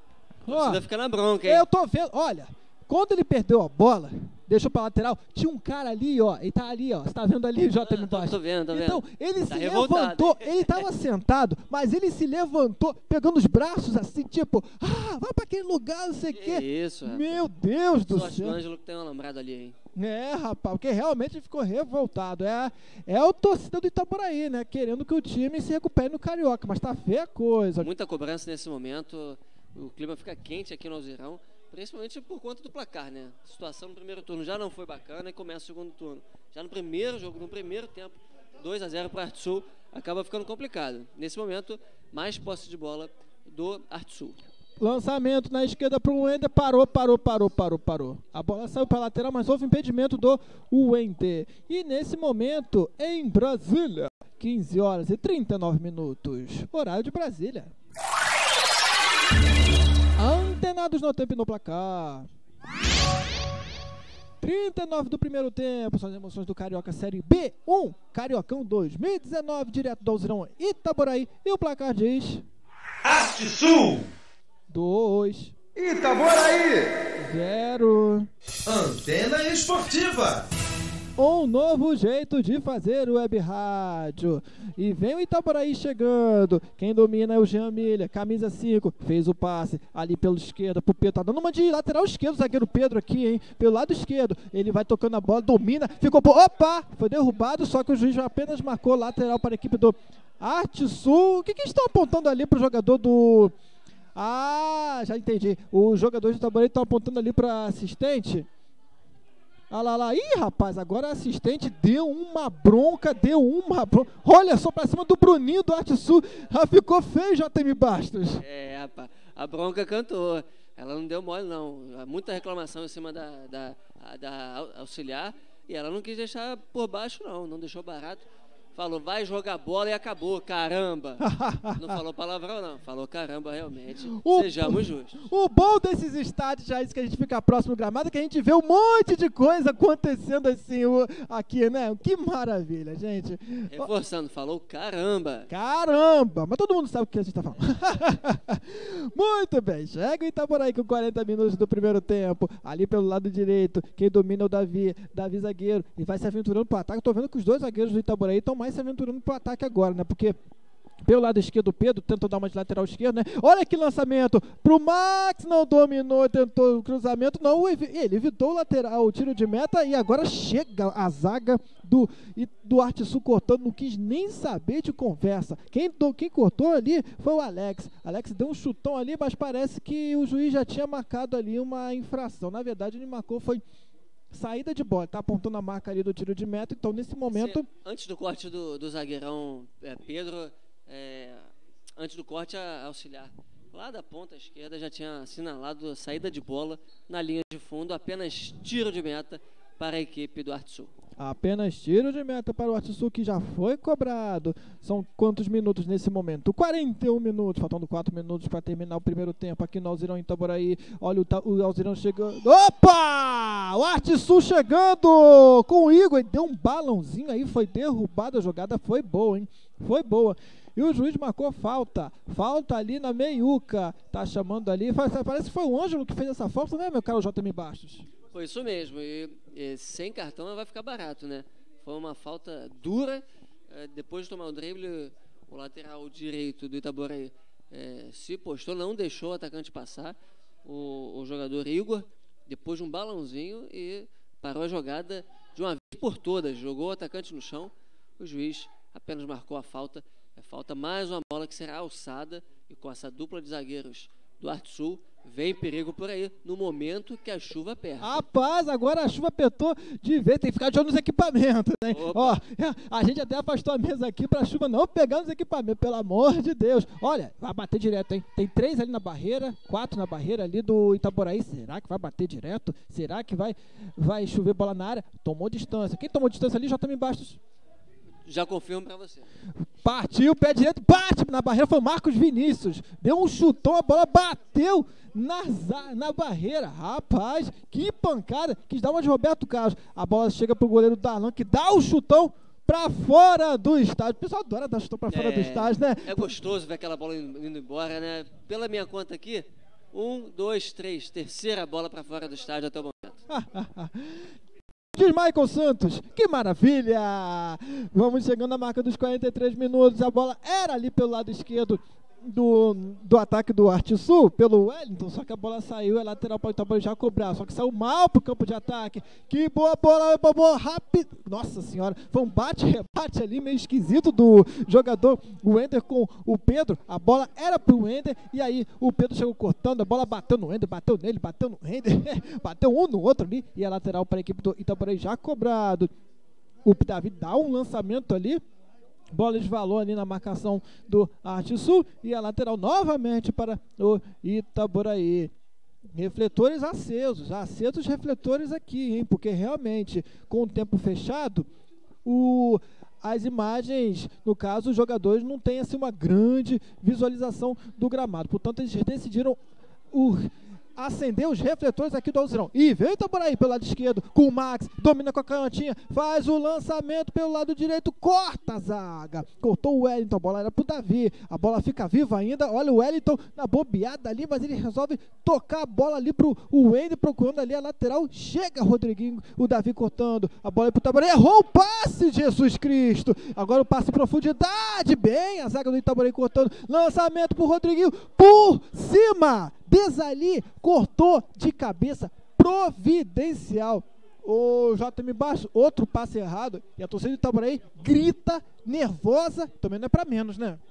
Ó, fica na bronca, hein? Eu tô vendo. Olha, quando ele perdeu a bola, deixou pra lateral, tinha um cara ali, ó. Ele tá ali, ó. Você tá vendo ali, Jota ah, tô, tô vendo, tô vendo. Então, ele tá se revoltado. levantou, ele tava sentado, mas ele se levantou, pegando os braços assim, tipo, ah, vai pra aquele lugar, não sei o quê. Isso, rapaz. Meu Deus do Sorte céu. Ângelo que tem um alambrado ali, hein? É, rapaz, porque realmente ficou revoltado. É, é o torcida do Itaboraí, né? Querendo que o time se recupere no Carioca, mas tá feia a coisa. Muita cobrança nesse momento. O clima fica quente aqui no Alzirão. Principalmente por conta do placar, né? A situação no primeiro turno já não foi bacana e começa o segundo turno. Já no primeiro jogo, no primeiro tempo, 2 a 0 para Arte Sul, acaba ficando complicado. Nesse momento, mais posse de bola do Arte Sul. Lançamento na esquerda para o Wender, parou, parou, parou, parou, parou. A bola saiu para a lateral, mas houve impedimento do Wender. E nesse momento, em Brasília, 15 horas e 39 minutos, horário de Brasília. Antenados no tempo e no placar. 39 do primeiro tempo, são as emoções do Carioca Série B1, Cariocão 2019, direto do Alzirão Itaboraí. E o placar diz: Arte Sul, 2, Itaboraí, 0. Antena Esportiva. Um novo jeito de fazer web rádio. E vem o Itaboraí chegando. Quem domina é o Jean Milha, camisa 5. Fez o passe ali pela esquerda pro Pedro. Tá dando uma de lateral esquerdo, zagueiro Pedro aqui, hein? Pelo lado esquerdo. Ele vai tocando a bola, domina. Ficou. Por... Opa! Foi derrubado, só que o juiz apenas marcou lateral para a equipe do Arte Sul. O que, que estão apontando ali pro jogador do. Ah, já entendi. Os jogadores do Itaboraí estão apontando ali para assistente. Olha lá, lá. Ih, rapaz, agora a assistente deu uma bronca, deu uma bronca. Olha só pra cima do Bruninho do Arte Sul. Já ficou feio, JM Bastos. É, rapaz, a bronca cantou. Ela não deu mole, não. Muita reclamação em cima da, da, da auxiliar. E ela não quis deixar por baixo, não. Não deixou barato. Falou, vai jogar bola e acabou, caramba. não falou palavrão, não. Falou caramba, realmente. O- Sejamos justos. O bom desses estádios, já é isso que a gente fica próximo do gramado, é que a gente vê um monte de coisa acontecendo assim aqui, né? Que maravilha, gente. Reforçando, falou caramba. Caramba! Mas todo mundo sabe o que a gente tá falando. Muito bem, chega o Itaboraí com 40 minutos do primeiro tempo. Ali pelo lado direito, quem domina é o Davi. Davi zagueiro. E vai se aventurando pro ataque. Eu tô vendo que os dois zagueiros do Itaboraí estão mais se aventurando pro ataque agora, né? Porque. Pelo lado esquerdo, o Pedro tentou dar uma de lateral esquerdo, né? Olha que lançamento pro Max, não dominou, tentou o cruzamento, não, ele evitou o lateral, o tiro de meta e agora chega a zaga do, e- do Arte Sul cortando, não quis nem saber de conversa. Quem, quem cortou ali foi o Alex. Alex deu um chutão ali, mas parece que o juiz já tinha marcado ali uma infração. Na verdade, ele marcou foi saída de bola, tá apontando a marca ali do tiro de meta, então nesse momento. Cê- antes do corte do, do zagueirão é, Pedro, é, antes do corte a auxiliar lá da ponta esquerda já tinha assinalado a saída de bola na linha de fundo, apenas tiro de meta para a equipe do Arte Sul. Apenas tiro de meta para o que já foi cobrado. São quantos minutos nesse momento? 41 minutos, faltando 4 minutos para terminar o primeiro tempo aqui no Alzirão em Itaboraí. Olha o, o Alzirão chegando. Opa! O Artisul chegando com o Igor. Deu um balãozinho aí, foi derrubado. A jogada foi boa, hein? Foi boa. E o juiz marcou falta. Falta ali na meiuca. Tá chamando ali. Parece que foi o Ângelo que fez essa falta, né, meu caro JM Bastos? Foi isso mesmo. E, e sem cartão vai ficar barato, né? Foi uma falta dura. eh, depois de tomar o drible, o lateral direito do Itaboraí eh, se postou, não deixou o atacante passar. O, o jogador Igor, depois de um balãozinho, e parou a jogada de uma vez por todas. Jogou o atacante no chão. O juiz apenas marcou a falta. É falta mais uma bola que será alçada. E com essa dupla de zagueiros do Arte Sul, vem perigo por aí no momento que a chuva aperta. Rapaz, agora a chuva apertou de vez, tem que ficar de olho nos equipamentos, né? Ó, a gente até afastou a mesa aqui pra chuva não pegar nos equipamentos, pelo amor de Deus. Olha, vai bater direto, hein? Tem três ali na barreira, quatro na barreira ali do Itaboraí. Será que vai bater direto? Será que vai, vai chover bola na área? Tomou distância. Quem tomou distância ali já também Bastos. Já confirmo pra você. Partiu, pé direito, bate na barreira, foi o Marcos Vinícius. Deu um chutão, a bola bateu na, na barreira. Rapaz, que pancada. Quis dar uma de Roberto Carlos. A bola chega pro goleiro Darlan, que dá o chutão pra fora do estádio. O pessoal adora dar chutão pra fora do estádio, né? É gostoso ver aquela bola indo, indo embora, né? Pela minha conta aqui, um, dois, três, terceira bola pra fora do estádio até o momento. Diz Michael Santos, que maravilha! Vamos chegando à marca dos 43 minutos. A bola era ali pelo lado esquerdo do, do ataque do Arte Sul, pelo Wellington, só que a bola saiu, é lateral para o Itabora já cobrar, só que saiu mal pro campo de ataque. Que boa bola, boa, boa, rápido. Nossa senhora, foi um bate-rebate ali meio esquisito do jogador Wender com o Pedro. A bola era pro Wender e aí o Pedro chegou cortando, a bola bateu no Wender, bateu nele, bateu no Wender, bateu um no outro ali e é lateral para a equipe do Itaborei já cobrado. O Davi dá um lançamento ali, bola de valor ali na marcação do Arte Sul e a lateral novamente para o Itaboraí. Refletores acesos, acesos refletores aqui, hein? Porque realmente, com o tempo fechado, o, as imagens, no caso, os jogadores não têm assim uma grande visualização do gramado. Portanto, eles decidiram o- acender os refletores aqui do Alzirão. E veio Itaboraí pelo lado esquerdo, com o Max, domina com a canhotinha, faz o lançamento pelo lado direito, corta a zaga. Cortou o Wellington, a bola era pro Davi. A bola fica viva ainda. Olha o Wellington na bobeada ali, mas ele resolve tocar a bola ali pro o Wender procurando ali a lateral. Chega Rodriguinho, o Davi cortando. A bola é pro Itaboraí. Errou o passe, Jesus Cristo. Agora o passe em profundidade. Bem, a zaga do Itaboraí cortando. Lançamento pro Rodriguinho por cima. Desali cortou de cabeça providencial. O JM Baixo, outro passe errado. E a torcida do Itaboraí grita, nervosa. Também não é pra menos, né?